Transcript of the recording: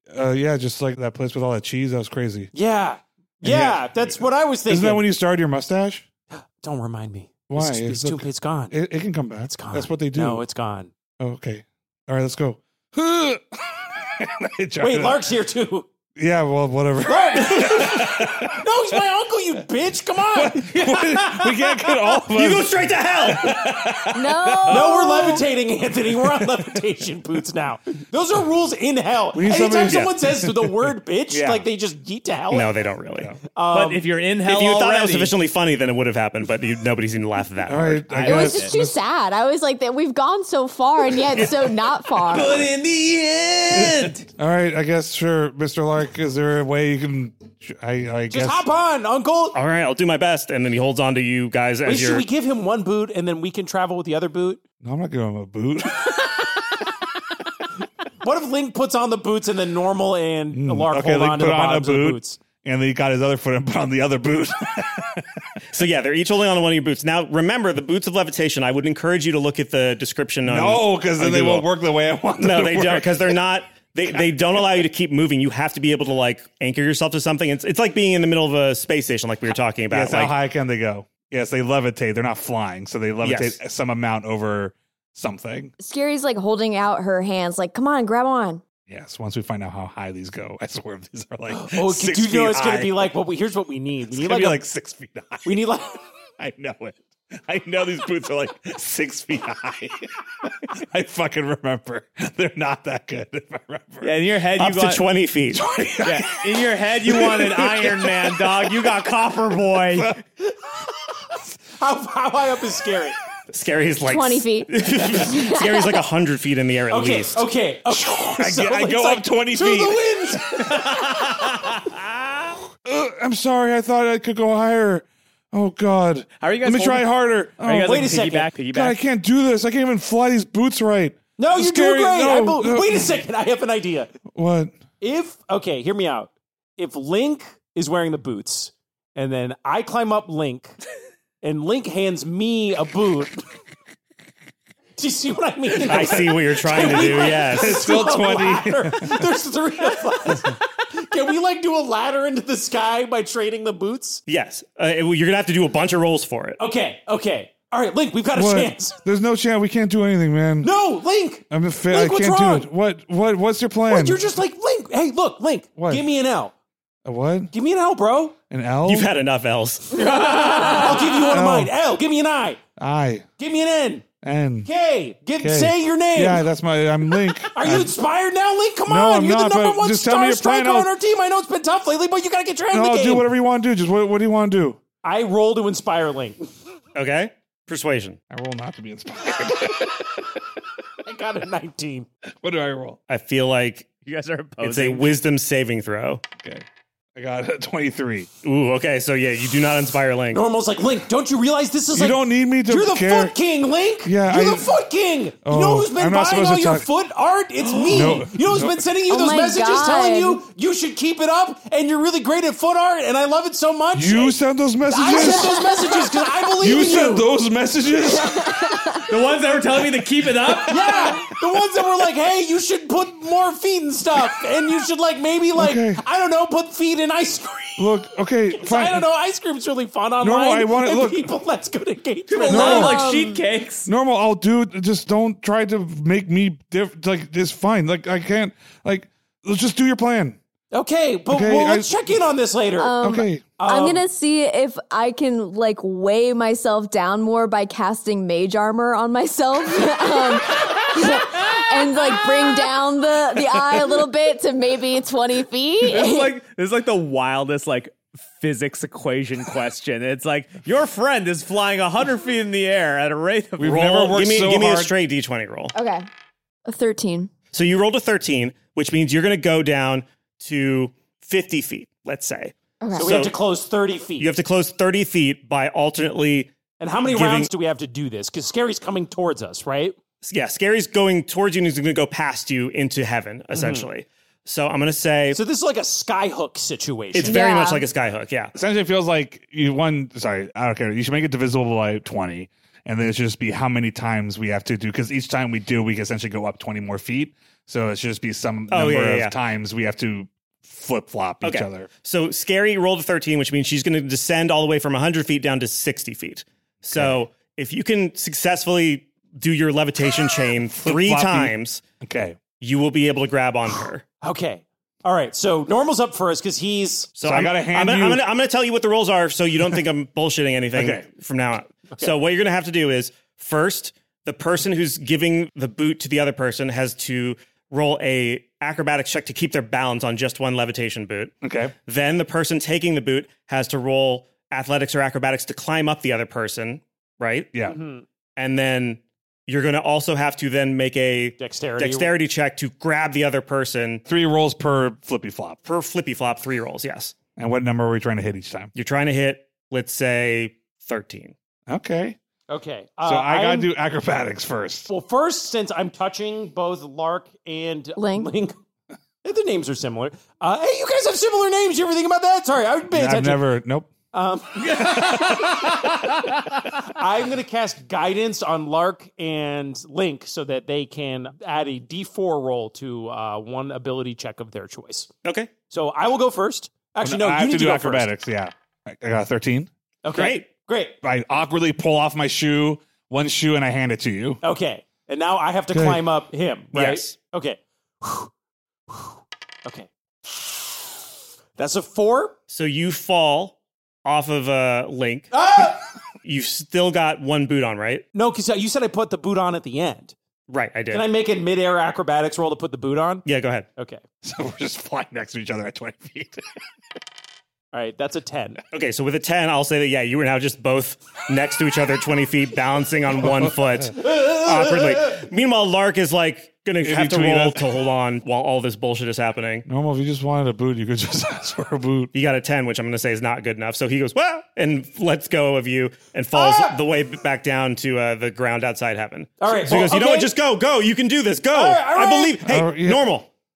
Uh, yeah, just like that place with all that cheese. That was crazy. Yeah. Yeah, that's what I was thinking. Isn't that when you started your mustache? Don't remind me. Why? It's, it's, too- it's gone. It, it can come back. It's gone. That's what they do. No, it's gone. Oh, okay. All right, let's go. Wait, Lark's here too. Yeah, well, whatever. No, he's my uncle, you bitch. Come on. we can't get all of us. You go straight to hell. No. No, we're levitating, Anthony. We're on levitation boots now. Those are rules in hell. We need Anytime somebody- someone Yeah. says the word bitch, Yeah. like they just yeet to hell. No, they don't really. Um, but if you're in hell, if you thought that was already- sufficiently funny, then it would have happened. But you, nobody seemed to laugh at that. All right, It was just too sad. I was like, that we've gone so far and yet so not far. the end, All right, I guess sure, Mr. Lark. Is there a way you can? I, I guess. on, Uncle. All right, I'll do my best. And then he holds on to you guys Wait, as should you're. we give him one boot and then we can travel with the other boot? No, I'm not giving him a boot. What if Link puts on the boots and then Normal and Lark Hmm. okay, hold they on to put the on a bottoms of the boot, boots? and then he got his other foot and put on the other boot. so yeah, they're each holding on to one of your boots. Now remember the boots of levitation. I would encourage you to look at the description. On, no, because on then they Google. won't work the way I want. them No, to they don't work. because they're not. They, they don't allow you to keep moving. You have to be able to like anchor yourself to something. It's, it's like being in the middle of a space station, like we were talking about. Yes, like, how high can they go? Yes, they levitate. They're not flying, so they levitate Yes. some amount over something. Scary's like holding out her hands, like, come on, grab on. Yes, once we find out how high these go, I swear these are like. Oh, six do you know feet it's going high. to be like what we here's what we need. We It's need gonna be a- like six feet high. We need like I know it. I know these boots are like six feet high. I fucking remember. They're not that good. If I remember. Yeah, in your head, up you got to twenty feet. Yeah, in your head, you wanted Iron Man, dog. You got Copper Boy. how, how high up is Scary? Scary's like 20 feet. Scary's like hundred feet in the air at Okay, least. okay, okay. I go- I it's go up 20 to feet. the winds. Uh, I'm sorry. I thought I could go higher. Oh God. How are you guys Let me try holding- harder. Are you Oh, guys, like, Wait a second. piggyback, piggyback? God, I can't do this. I can't even fly these boots right. No, It's you're scary. doing great. I No, bel- no. Wait a second. I have an idea. What? If okay, hear me out. If Link is wearing the boots, and then I climb up Link, and Link hands me a boot. Do you see what I mean? I see what you're trying to do. Yes, It's still Do a 20. ladder. There's three of us. Can we like do a ladder into the sky by trading the boots? yes. Uh, it- you're gonna have to do a bunch of rolls for Oh. it. Okay, okay. All right, Link, we've got a What? chance. There's no chance. We can't do anything, man. No, Link. I'm a fa- Link, I what's can't wrong? do it. What? What? What's your plan? What, you're just like Link. Hey, look, Link. What? Give me an L. a what? Give me an L, bro. An L? You've had enough else. I'll give you one L. of mine. L. Give me an I. I Give me an N. N. K. Give, K. Say your name. Yeah, that's my. I'm Link. Are you I'm- inspired now, Link? Come No, on. I'm You're not, the number but one just tell me star your plan. striker I'll- on our team. I know it's been tough lately, but you got to get your head No, in the I'll game. do whatever you want to do. Just what? What do you want to do? I roll to inspire Link. Okay, persuasion. I roll not to be inspired. I got a 19. what do I roll? I feel like You guys are Oh, it's a opposing. wisdom saving throw. Okay, I got a 23. Ooh, okay. So yeah, you do not inspire Link. Normal's like, Link, don't you realize this is You like. don't need me to You're the care. foot king, Link. Yeah, you're I- the foot king. Oh, you know who's been I'm not buying supposed all to your talk- foot art? It's me. No, you know who's no. been sending you Oh those my messages God. telling you you should keep it up, and you're really great at foot art, and I love it so much. You sent those I sent messages. those messages because I believe You in sent you. those messages. the ones that were telling me to keep it up. Yeah, the ones that were like, "Hey, you should put more feet and stuff, and you should like maybe like Okay. I don't know, put feet in ice cream." Look, okay, fine. I don't know. Ice cream's really fun online. I want it- and look- people. That's good engagement. People No. love like sheet cakes. Normal, I'll do. it. Just don't try to make me diff. Like it's fine. Like I can't. Like let's just do your plan. Okay, but Okay, we'll I- let's check in on this later. Um, okay. I'm gonna see if I can like weigh myself down more by casting mage armor on myself, um, and like bring down the the eye a little bit to maybe 20 It's feet. like it's like the wildest like physics equation question. It's like your friend is flying hundred feet in the air at a rate of We've roll. never worked give me, so give me a hard. straight d20 roll. okay, a 13. So you rolled a 13, which means you're going to go down to 50 feet, let's say. Okay. so we have to close thirty feet. You have to close 30 feet by alternately. and how many giving- rounds do we have to do this? Because Scary's coming towards us, right? Yeah, Scary's going towards you and he's going to go past you into heaven, Mm-hmm. essentially. So I'm going to say So this is like a skyhook situation. it's very Yeah. much like a skyhook. Yeah. Essentially, it feels like you won. Sorry, I don't care. You should make it divisible by twenty, and then it should just be how many times we have to do because each time we do, we essentially go up twenty more feet. So it should just be some Oh, number yeah, yeah, of yeah. times we have to flip flop each other. So Scary rolled a 13, which means she's going to descend all the way from 100 feet down to 60 feet. So if you can successfully do your levitation chain three Flip-floppy. times, okay, you will be able to grab on her. Okay. All right. So Normal's up first because he's. So, I'm, I'm gonna, I'm, gonna, I'm gonna tell you what the rules are, so you don't think I'm bullshitting anything Okay. from now on. So what you're gonna have to do is first, the person who's giving the boot to the other person has to roll a acrobatics check to keep their balance on just one levitation boot. Okay. Then the person taking the boot has to roll athletics or acrobatics to climb up the other person. Right. Yeah. And then you're gonna also have to then make a dexterity dexterity check to grab the other person. Three rolls per flippy flop. Per flippy flop, three rolls. Yes. And what number are we trying to hit each time? You're trying to hit, let's say, 13. Okay. Uh, Okay. Uh, So I gotta I'm- do acrobatics first. Well, first, since I'm touching both Lark and Link, the names are similar. Uh, hey, you guys have similar names. You ever think about that? Sorry, I would pay I've attention. never. Nope. Um, I'm going to cast guidance on Lark and Link so that they can add a D4 roll to uh, one ability check of their choice. Okay. So I will go first. Actually, no, I you have need to do go first. acrobatics. Yeah, I I got a thirteen. Okay. Great. Great. I awkwardly pull off my shoe, one shoe, and I hand it to you. Okay. And now I have to Good. climb up him, right? Yes. Okay. okay. That's a four. So you fall off of a link. Ah! You've still got one boot on, right? No, because you said I put the boot on at the end. Right, I did. Can I make a midair acrobatics roll to put the boot on? Yeah, go ahead. Okay. So we're just flying next to each other at 20 feet. All right, that's a 10. Okay, so with a 10, I'll say that, yeah, you are now just both next to each other, 20 feet, balancing on one foot awkwardly. Meanwhile, Lark is like going to In have to between roll us. to hold on while all this bullshit is happening. Normal, if you just wanted a boot, you could just ask for a boot. You got a 10, which I'm going to say is not good enough. So he goes, well, and lets go of you and falls the way back down to uh, the ground outside heaven. Ah! All right, So he well, goes, you know what? okay. Just go, go. You can do this. Go. All right, all I right. believe. Hey, normal.